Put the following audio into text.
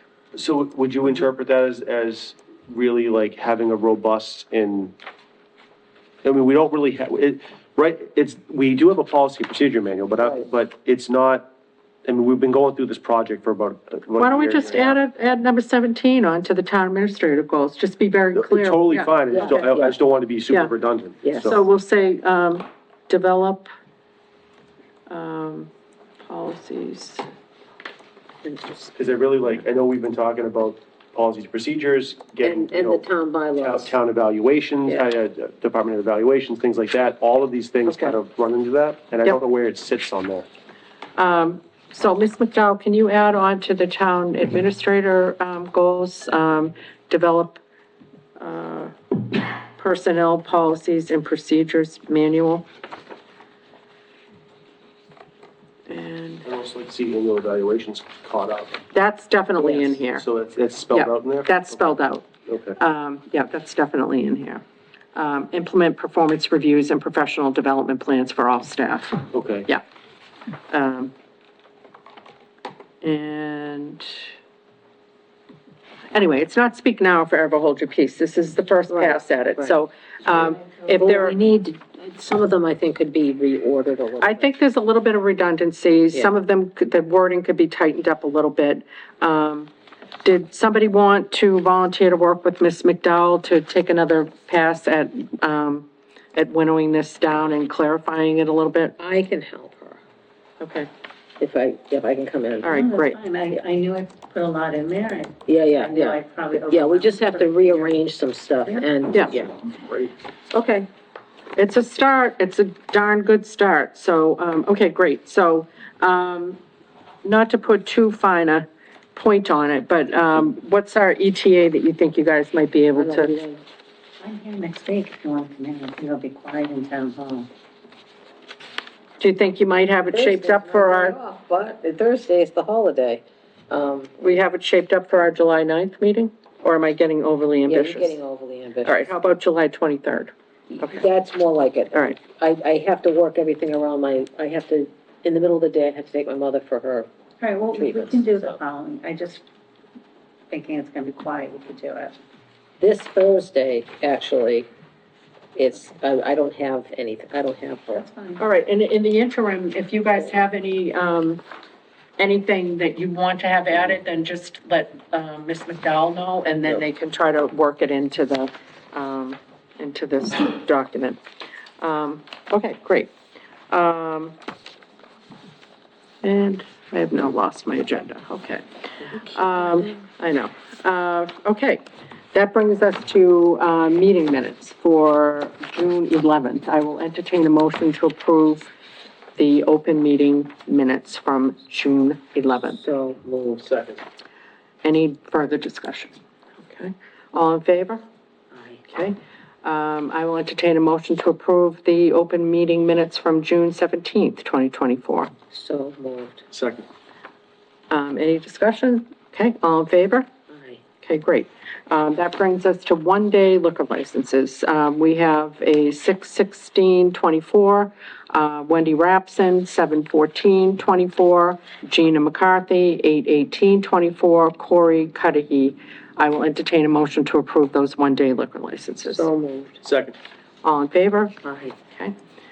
so would you interpret that as, as really like having a robust and, I mean, we don't really have, it, right, it's, we do have a policy procedure manual, but I, Right. but it's not, I mean, we've been going through this project for about. Why don't we just add it, add number seventeen on to the town administrative goals, just be very clear. Totally Yeah. fine, I just don't, I- I just don't want to be Yeah. super redundant. Yeah. So we'll say, um, develop, um, policies. Because I really like, I know we've been talking about policies, procedures, getting, And, you and the know, town out- bylaws. town evaluations, Yeah. uh, uh, Department of Evaluations, things like that. All of these things Okay. kind of run into that, and I Yep. don't know where it sits on there. Um, so Ms. McDowell, can you add on to the town administrator, um, goals, um, develop, uh, personnel policies and procedures manual? And I'd also like to see annual evaluations caught up. that's definitely in Yes. here. So that's, that's spelled Yep, out in there? That's spelled out. Okay. Um, yeah, that's definitely in here. Um, implement performance reviews and professional development plans for all staff, Okay. yeah. Um, and anyway, it's not speak now or forever hold your peace. This is the first Right, pass at it, so, um, if Well, there are. We need, some of them I think could be reordered a little. I think there's a little bit of redundancy. Some of them, could- the wording could be tightened up a little bit. Um, Did somebody want to volunteer to work with Ms. McDowell to take another pass at, um, at winnowing this down and clarifying it a little bit? I can help her Okay, if I, if I can come in. all right, great. Fine, I, I knew I put a lot in there, and Yeah, I yeah, knew I yeah. probably. Yeah, we just have to rearrange some stuff and, Yeah. yeah. Great. Okay. It's a start, it's a darn good start, so, um, okay, great, so, um, not to put too fine a point on it, but, um, what's our ETA that you think you guys might be able to? I'm here next week if you want to come in, it'll be quiet in town hall. Do you think you might have it shaped up for our, But Thursday is the holiday. Um, we have it shaped up for our July 9th meeting? Or am I getting overly yeah, you're ambitious? getting overly ambitious. All right, how about July 23rd? That's more like it. All right, I, I have to work everything around my, I have to, in the middle of the day, I have to take my mother for her. All right, well, we we Treatments, can do the so. following, I just thinking it's gonna be quiet, we could do it. This Thursday, actually, it's, I, I don't have anything, I don't have her. That's fine. all right, and in the interim, if you guys have any, um, anything that you want to have added, then just let, um, Ms. McDowell know, and then they can try to work it into the, um, into this document. Um, okay, great. Um, and I have now lost my agenda, okay. Um, I know. Uh, okay, that brings us to, uh, meeting minutes for June eleventh. I will entertain a motion to approve the open meeting minutes from June eleventh. So moved. Second. Any further discussion? Okay, all in favor? Aye. Okay, um, I will entertain a motion to approve the open meeting minutes from June seventeenth, twenty twenty-four. So moved. Second. Um, any discussion? Okay, all in favor? Aye. Okay, great. Um, that brings us to one-day liquor licenses. Um, we have a six sixteen twenty-four, uh, Wendy Rapson, seven fourteen twenty-four, Gina McCarthy, eight eighteen twenty-four, Corey Cudahy. I will entertain a motion to approve those one-day liquor licenses. So moved. Second. All in favor? Aye. Okay.